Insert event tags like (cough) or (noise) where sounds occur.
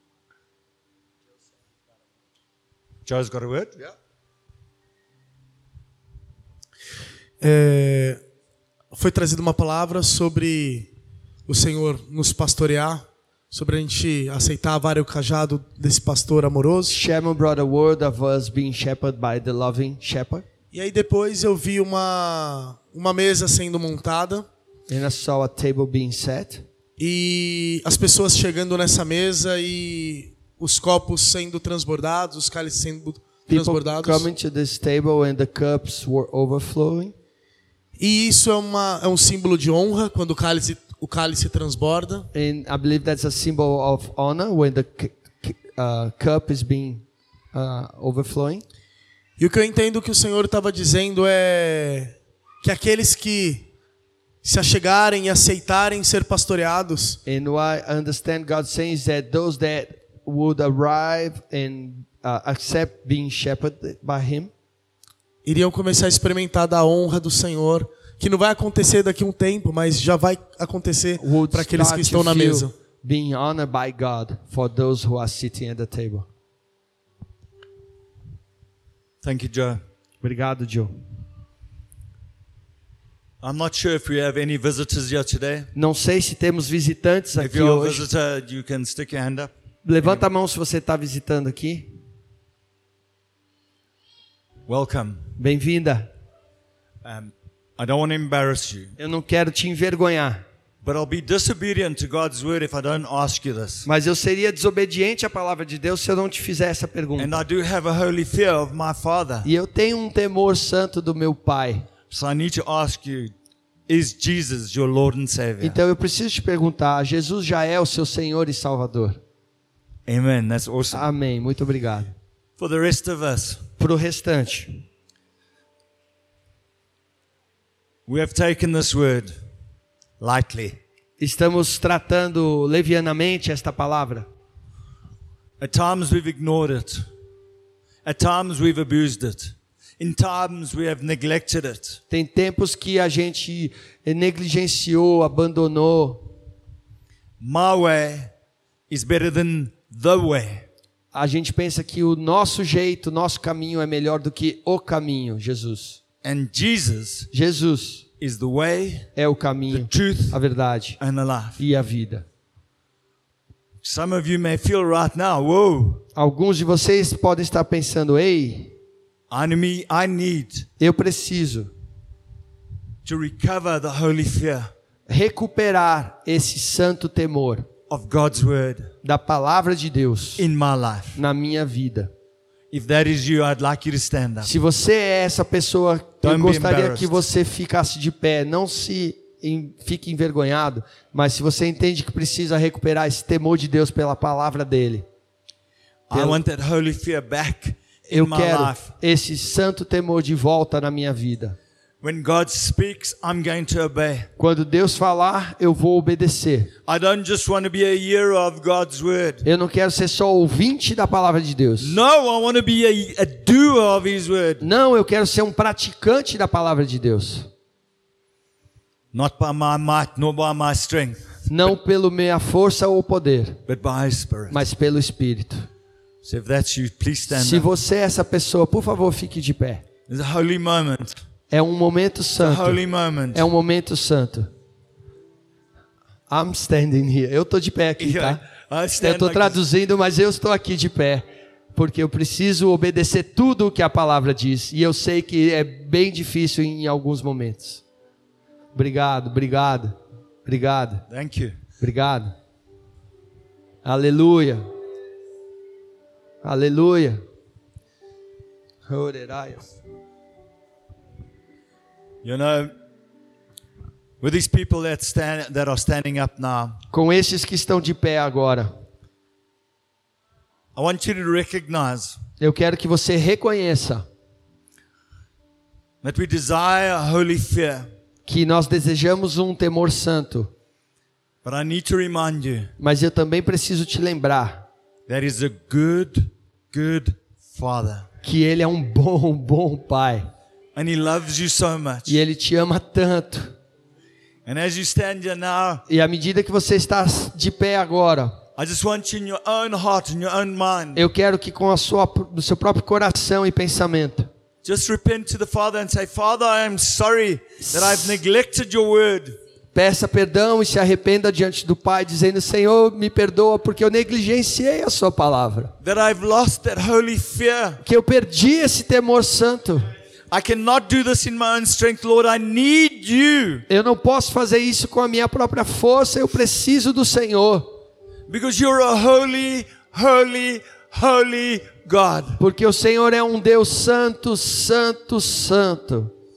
Joe's got a word? É, foi trazida uma palavra sobre o Senhor nos pastorear, sobre a gente aceitar a vara e o cajado desse pastor amoroso. Shaman brought a word of us being shepherded by the loving shepherd. E aí depois eu vi uma, uma mesa sendo montada And I saw a table being set. e as pessoas chegando nessa mesa e os copos sendo transbordados, os cálices sendo People transbordados. coming to this table and the cups were overflowing. E isso é, uma, é um símbolo de honra quando o cálice, o cálice transborda. And I believe that's a symbol of honor when the uh, cup is being uh, overflowing. E o que eu entendo que o Senhor estava dizendo é que aqueles que se achegarem e aceitarem ser pastoreados, And what I understand God saying is that those that would arrive and uh, accept being shepherded by Him, iriam começar a experimentar da honra do Senhor, que não vai acontecer daqui a um tempo, mas já vai acontecer para aqueles que estão to na mesa. being honored by God for those who are sitting at the table. Thank you, Joe. Obrigado, Joe. I'm not sure if we have any visitors here today. Não sei se temos visitantes If aqui a hoje. visitor, you can stick your hand up. Levanta a mão se você está visitando aqui. Welcome. Bem-vinda. Um, I don't want to embarrass you, Eu não quero te envergonhar, but I'll be disobedient to God's word if I don't ask you this. mas eu seria desobediente à palavra de Deus se eu não te fizer essa pergunta. And I do have a holy fear of my Father. E eu tenho um temor santo do meu Pai. So I need to ask you is Jesus your Lord and Savior? Então eu preciso te perguntar: Jesus já é o seu Senhor e Salvador? Amen. That's awesome. Amém. Muito obrigado. For the rest of us, Para o restante, we have taken this word lightly. estamos tratando levianamente esta palavra. At times we've ignored it. At times we've abused it. In times we have neglected it. Tem tempos que a gente negligenciou, abandonou. My way is better than the way. A gente pensa que o nosso jeito, o nosso caminho é melhor do que o caminho, Jesus. And Jesus Jesus is the way, é o the caminho, truth, a verdade and the life. e a vida. Some of you may feel right now, whoa, Alguns de vocês podem estar pensando: ei, I need, I need eu preciso to recover the holy fear recuperar esse santo temor of God's word da palavra de Deus in my life. na minha vida. If that is you, I'd like you to stand up. Se você é essa pessoa, eu Don't be gostaria que você ficasse de pé, não se em- fique envergonhado, mas se você entende que precisa recuperar esse temor de Deus pela palavra dele, I want that holy fear back in eu my quero life. esse santo temor de volta na minha vida. When God speaks, I'm going to obey. Quando Deus falar, eu vou obedecer. I don't just want to be a hearer of God's word. Eu não quero ser só ouvinte da palavra de Deus. No, I want to be a, a doer of His word. Não, eu quero ser um praticante da palavra de Deus. Not by my might nor by my strength, Não pelo minha força ou poder, but by His Spirit. mas pelo Espírito. So if that's you, please stand Se up. você é essa pessoa, por favor, fique de pé. It's a holy moment. É um momento santo. É um momento santo. I'm standing here. Eu estou de pé aqui, tá? Eu estou traduzindo, mas eu estou aqui de pé. Porque eu preciso obedecer tudo o que a palavra diz. E eu sei que é bem difícil em alguns momentos. Obrigado, obrigado, obrigado, Thank you. obrigado. Aleluia. Aleluia. Oreraias. You know, with these people that stand that are standing up now, Com esses que estão de pé agora, I want you to recognize eu quero que você reconheça that we desire a holy fear. que nós desejamos um temor santo, But I need to remind you mas eu também preciso te lembrar that is a good, good Father. que Ele é um bom, (laughs) bom Pai And He loves you so much. e Ele te ama tanto. And as you stand here now, E à medida que você está de pé agora, eu quero que com a sua, o seu próprio coração e pensamento, just repent to the Father and say, Father, I am sorry that I've neglected your word. peça perdão e se arrependa diante do Pai, dizendo: Senhor, me perdoa porque eu negligenciei a Sua palavra, That I've lost that holy fear. que eu perdi esse temor santo. I cannot do this in my own strength, Lord. I need you Eu não posso fazer isso com a minha própria força, eu preciso do Senhor. because you're a holy, holy, holy God. Porque o Senhor é um Deus santo, santo, santo.